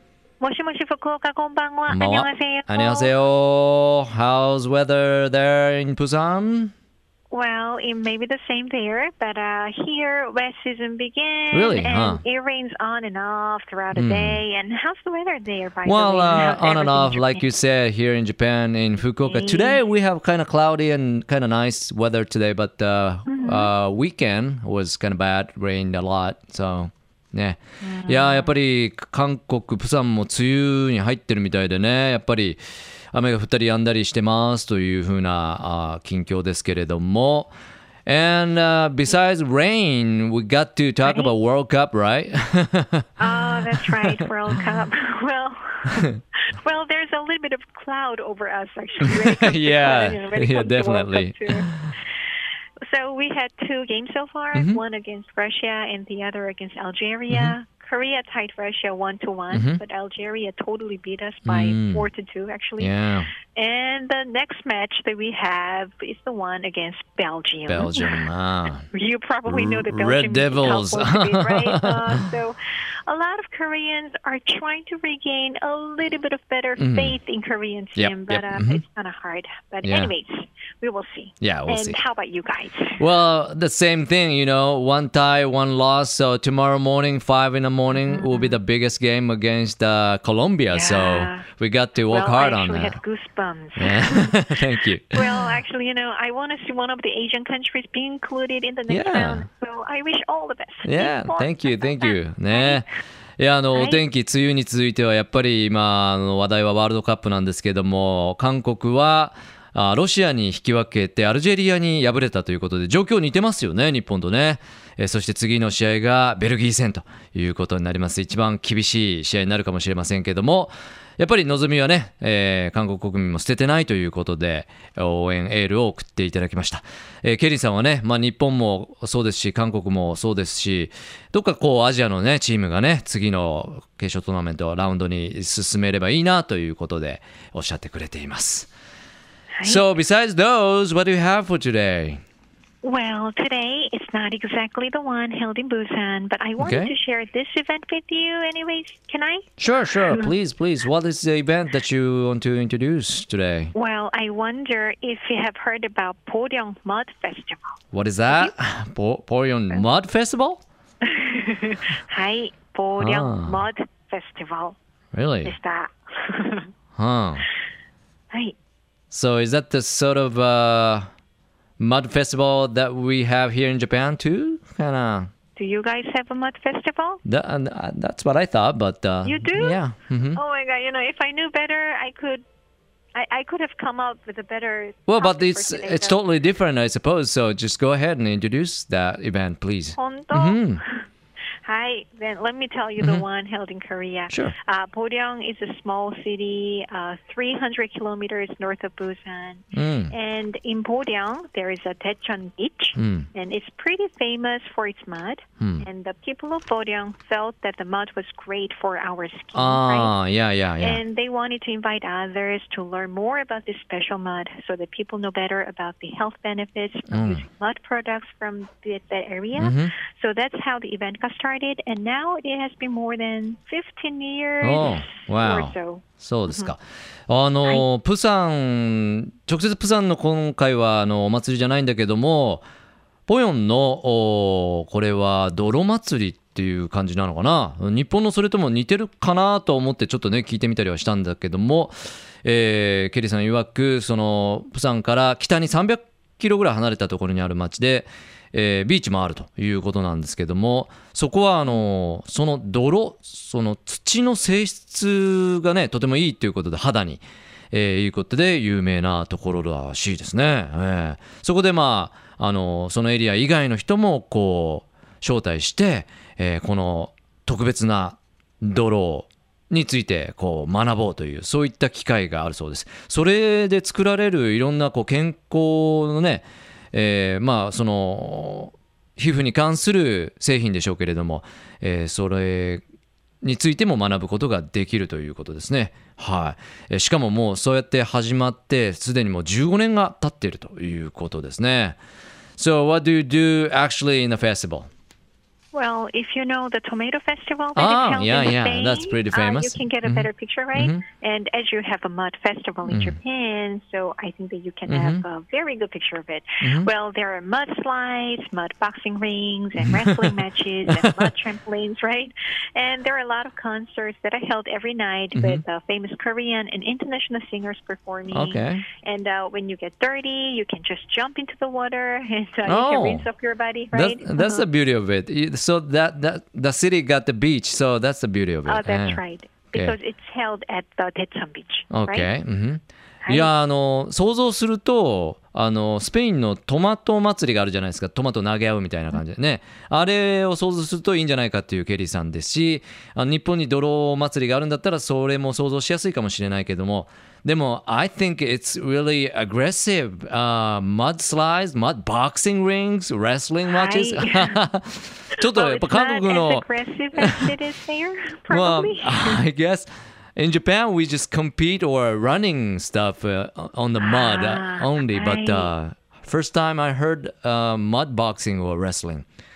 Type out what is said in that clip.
もしもし、福岡、こんばんは。こんばんは。안녕하세요 How's weather there in Busan? Well, it may be the same there, but uh, here wet season begins. Really? And huh. It rains on and off throughout the mm. day. And how's the weather there? By well, the way? Uh, on and off, like you said, here in Japan, in Fukuoka. Okay. Today we have kind of cloudy and kind of nice weather today, but uh, mm-hmm. Uh, weekend was kind of bad, rained a lot. So. ね、いややっぱり韓国、プサンも梅雨に入ってるみたいでね、やっぱり雨が降ったりやんだりしてますというふうな近況ですけれども。And uh, besides rain, we got to talk about World Cup, right? oh, that's right, World Cup. Well, well, there's a little bit of cloud over us, actually. yeah, yeah, definitely we had two games so far, Mm-hmm. one against Russia and the other against Algeria. Korea tied Russia one to one, but Algeria totally beat us by Mm. four to two, actually. yeah, And the next match that we have is the one against Belgium. Belgium. Ah. You probably know the Red Belgium Devils. is a tough one to beat, right? Uh, so a lot of Koreans are trying to regain a little bit of better faith in Korean Mm. Yep, team, but yep, uh, mhm. it's kind of hard. But Yeah. anyways, we will see. Yeah, we'll and see. how about you guys? Well, the same thing, you know, one tie, one loss. So tomorrow morning, five in the morning, will be the biggest game against uh, Colombia. So Yeah. we got to work well, hard I on actually that. had goosebumps. Yeah. Thank you. well, actually, you know, I want to see one of the Asian countries be included in the next Yeah. round. So I wish all the best. Yeah, thank you, thank you. ね。いや、あの、はいお天気、梅雨に続いては、やっぱり今、あの話題はワールドカップなんですけども、韓国は、あロシアに引き分けて、アルジェリアに敗れたということで、状況似てますよね、日本とね。えーそして次の試合がベルギー戦ということになります。一番厳しい試合になるかもしれませんけども、やっぱり望みはね、えー韓国国民も捨ててないということで、応援エールを送っていただきました。えーケリーさんはね、まあ、日本もそうですし、韓国もそうですし、どっかこうアジアのね、チームがね、次の決勝トーナメントラウンドに進めればいいなということでおっしゃってくれています。So, besides those, what do you have for today? Well, today it's not exactly the one held in Busan, but I wanted okay. to share this event with you anyways. Can I? Sure, sure. Please, please. What is the event that you want to introduce today? Well, I wonder if you have heard about Poryong Mud Festival. What is that? Po- Poryong Mud Festival? Hi, Poryong ah. Mud Festival. Really? Is that? huh. Hi. So is that the sort of uh, mud festival that we have here in Japan too? Kind of. Do you guys have a mud festival? That, uh, that's what I thought, but uh, You do? Yeah. hmm Oh my god, you know, if I knew better, I could I, I could have come up with a better Well, but it's it's totally different, I suppose. So just go ahead and introduce that event, please. 本当 Mhm. Hi, then let me tell you the one held in Korea. Sure. Uh, is a small city, uh, 300 kilometers north of Busan. Mm. And in Poryong, there is a Daecheon beach, Mm. and it's pretty famous for its mud. Hmm. And the people of Poryong felt that the mud was great for our skin, right? Ah, yeah, yeah, yeah. And they wanted to invite others to learn more about this special mud so that people know better about the health benefits from Mm. using mud products from the, that area. Mhm. So that's how the event got started. And now it has been more than 15 years Oh, or so. そうですか。あの、プサン、直接プサンの今回はあのお祭りじゃないんだけども、ポヨンのおこれは泥祭りっていう感じなのかな？日本のそれとも似てるかなと思ってちょっとね聞いてみたりはしたんだけども、えーケリーさん曰くそのプサンから北に300キロぐらい離れたところにある町で、えービーチもあるということなんですけどもそこはあのその泥その土の性質がねとてもいいということで肌に、えーいうことで有名なところらしいですね、えーそこでまああのそのエリア以外の人もこう招待して、えーこの特別な泥についてこう学ぼうというそういった機会があるそうです。それで作られるいろんなこう健康のね、えーまあその皮膚に関する製品でしょうけれども、えーそれについても学ぶことができるということですね。はい、しかももうそうやって始まってすでにもう15年が経っているということですね。So what do you do actually in the festival? Well, if you know the tomato festival that is yeah, yeah, Spain, that's pretty uh, famous. you can get a Mhm. better picture, right? Mhm. And as you have a mud festival in Japan, so I think that you can have a very good picture of it. Mhm. Well, there are mud slides, mud boxing rings, and wrestling matches, and mud trampolines, right? And there are a lot of concerts that are held every night with uh, famous Korean and international singers performing. Okay. And uh, when you get dirty, you can just jump into the water and uh, you Oh. can rinse off your body, right? that's Uh-huh. the beauty of it. So that, that the city got the beach, so that's the beauty of it. Oh, that's Eh. right. Because it's held at the Daecheon Beach, right? OK、うんはい。いやあの想像するとあのスペインのトマト祭りがあるじゃないですか。トマト投げ合うみたいな感じ。でね、あれを想像するといいんじゃないかっていうケリーさんですしあの日本に泥祭りがあるんだったらそれも想像しやすいかもしれないけども。でも I think it's really aggressive、uh, mud slides mud boxing rings wrestling matches. ちょっとやっぱ韓国の Well. I guess in Japan we just compete or running stuff uh, on the mud uh, Ah, only. But uh, first time I heard uh, mud boxing or wrestling.